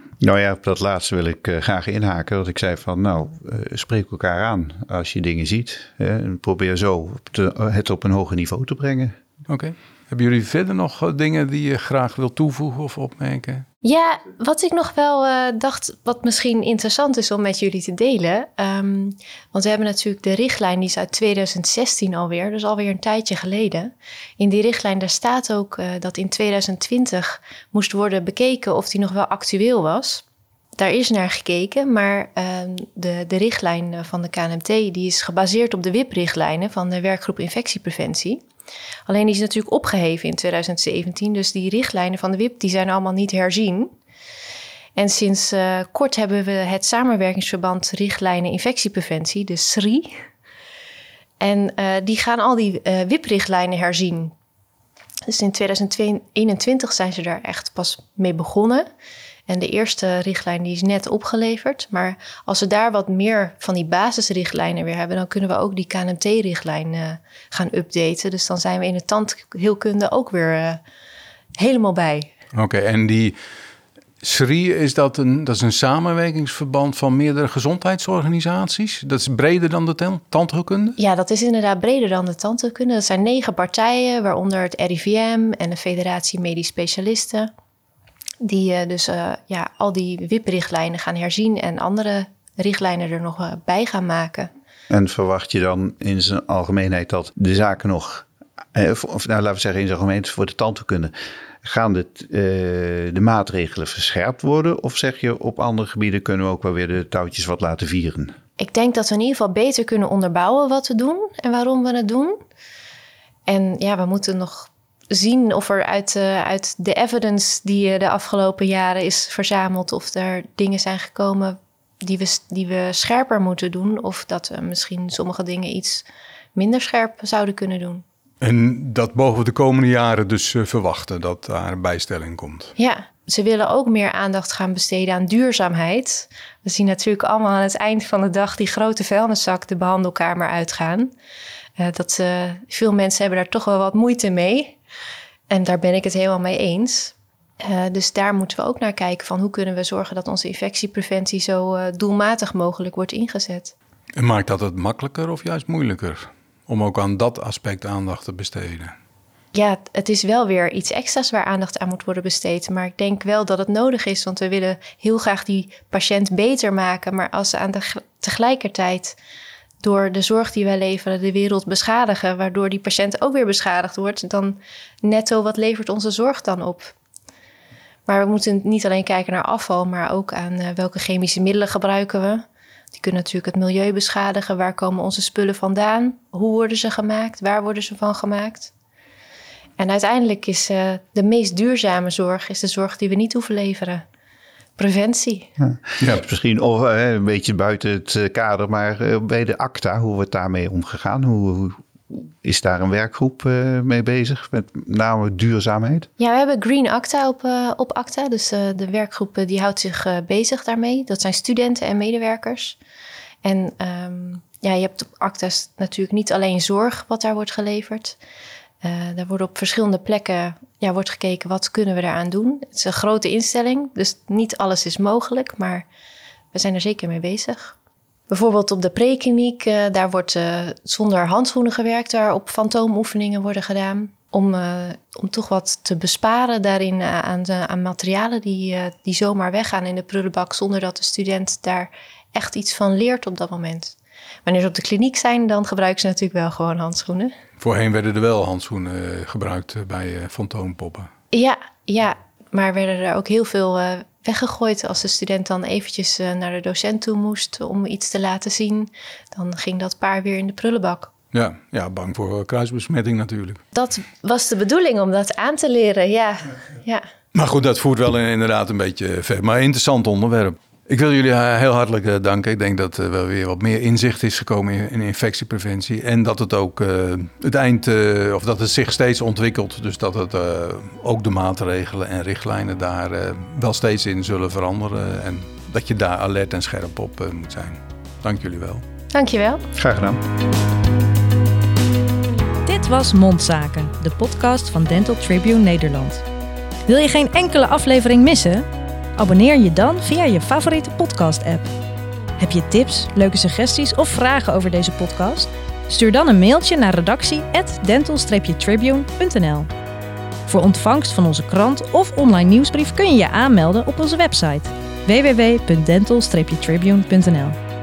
Nou ja, op dat laatste wil ik uh, graag inhaken. Want ik zei van, nou, uh, spreek elkaar aan als je dingen ziet. en probeer zo te, het op een hoger niveau te brengen. Oké. Okay. Hebben jullie verder nog dingen die je graag wil toevoegen of opmerken? Ja, wat ik nog wel uh, dacht, wat misschien interessant is om met jullie te delen. Um, want we hebben natuurlijk de richtlijn, die is uit 2016 alweer, dus alweer een tijdje geleden. In die richtlijn daar staat ook uh, dat in 2020 moest worden bekeken of die nog wel actueel was. Daar is naar gekeken, maar uh, de, de richtlijn van de KNMT die is gebaseerd op de WIP-richtlijnen van de werkgroep infectiepreventie. Alleen die is natuurlijk opgeheven in 2017, dus die richtlijnen van de WIP die zijn allemaal niet herzien. En sinds uh, kort hebben we het samenwerkingsverband richtlijnen infectiepreventie, de SRI. En uh, die gaan al die uh, WIP-richtlijnen herzien. Dus in 2021 zijn ze daar echt pas mee begonnen. En de eerste richtlijn die is net opgeleverd. Maar als we daar wat meer van die basisrichtlijnen weer hebben, dan kunnen we ook die KNMT-richtlijn uh, gaan updaten. Dus dan zijn we in de tandheelkunde ook weer uh, helemaal bij. Oké, okay, en die SRI, is dat, een, dat is een samenwerkingsverband van meerdere gezondheidsorganisaties? Dat is breder dan de tandheelkunde? Ja, dat is inderdaad breder dan de tandheelkunde. Dat zijn negen partijen, waaronder het RIVM en de Federatie Medisch Specialisten die uh, dus uh, ja, al die WIP-richtlijnen gaan herzien en andere richtlijnen er nog uh, bij gaan maken. En verwacht je dan in zijn algemeenheid dat de zaken nog, of nou laten we zeggen in zijn algemeenheid voor de tandheelkunde, gaan de, de maatregelen verscherpt worden? Of zeg je op andere gebieden kunnen we ook wel weer de touwtjes wat laten vieren? Ik denk dat we in ieder geval beter kunnen onderbouwen wat we doen en waarom we het doen. En ja, we moeten nog zien of er uit, uh, uit de evidence die de afgelopen jaren is verzameld, of er dingen zijn gekomen die we, die we scherper moeten doen, of dat we misschien sommige dingen iets minder scherp zouden kunnen doen. En dat mogen we de komende jaren dus uh, verwachten, dat daar een bijstelling komt. Ja, ze willen ook meer aandacht gaan besteden aan duurzaamheid. We zien natuurlijk allemaal aan het eind van de dag die grote vuilniszak de behandelkamer uitgaan. Uh, dat, uh, veel mensen hebben daar toch wel wat moeite mee. En daar ben ik het helemaal mee eens. Uh, dus daar moeten we ook naar kijken van hoe kunnen we zorgen dat onze infectiepreventie zo uh, doelmatig mogelijk wordt ingezet. En maakt dat het makkelijker of juist moeilijker om ook aan dat aspect aandacht te besteden? Ja, het is wel weer iets extra's waar aandacht aan moet worden besteed. Maar ik denk wel dat het nodig is, want we willen heel graag die patiënt beter maken. Maar als ze aan de tegelijkertijd door de zorg die wij leveren de wereld beschadigen, waardoor die patiënt ook weer beschadigd wordt, dan netto wat levert onze zorg dan op? Maar we moeten niet alleen kijken naar afval, maar ook aan uh, welke chemische middelen gebruiken we. Die kunnen natuurlijk het milieu beschadigen. Waar komen onze spullen vandaan? Hoe worden ze gemaakt? Waar worden ze van gemaakt? En uiteindelijk is uh, de meest duurzame zorg is de zorg die we niet hoeven leveren preventie. Ja. ja. Misschien of, uh, een beetje buiten het uh, kader, maar uh, bij de ACTA, hoe wordt daarmee omgegaan? Hoe, hoe is daar een werkgroep mee bezig, met name duurzaamheid? Ja, we hebben Green ACTA op, op ACTA, dus de werkgroep die houdt zich bezig daarmee. Dat zijn studenten en medewerkers. En um, ja, je hebt op ACTA's natuurlijk niet alleen zorg wat daar wordt geleverd. Uh, daar wordt op verschillende plekken ja, wordt gekeken wat kunnen we daaraan doen. Het is een grote instelling, dus niet alles is mogelijk, maar we zijn er zeker mee bezig. Bijvoorbeeld op de prekliniek, uh, daar wordt uh, zonder handschoenen gewerkt, waar op fantoomoefeningen worden gedaan. Om, om toch wat te besparen daarin aan, aan materialen die, die zomaar weggaan in de prullenbak, zonder dat de student daar echt iets van leert op dat moment. Wanneer ze op de kliniek zijn, dan gebruiken ze natuurlijk wel gewoon handschoenen. Voorheen werden er wel handschoenen eh, gebruikt eh, bij uh, fantoompoppen. Ja, ja, maar werden er ook heel veel weggegooid. Als de student dan eventjes naar de docent toe moest om iets te laten zien, dan ging dat paar weer in de prullenbak. Ja, ja bang voor kruisbesmetting natuurlijk. Dat was de bedoeling om dat aan te leren, ja. ja. Maar goed, dat voert wel inderdaad een beetje ver. Maar interessant onderwerp. Ik wil jullie heel hartelijk eh, danken. Ik denk dat er wel weer wat meer inzicht is gekomen in infectiepreventie. En dat het ook uh, het eind, uh, of dat het zich steeds ontwikkelt. Dus dat het ook de maatregelen en richtlijnen daar wel steeds in zullen veranderen. En dat je daar alert en scherp op moet zijn. Dank jullie wel. Dank je wel. Graag gedaan. Dit was Mondzaken, de podcast van Dental Tribune Nederland. Wil je geen enkele aflevering missen? Abonneer je dan via je favoriete podcast-app. Heb je tips, leuke suggesties of vragen over deze podcast? Stuur dan een mailtje naar redactie@dental-tribune.nl. Voor ontvangst van onze krant of online nieuwsbrief kun je je aanmelden op onze website www.dental-tribune.nl.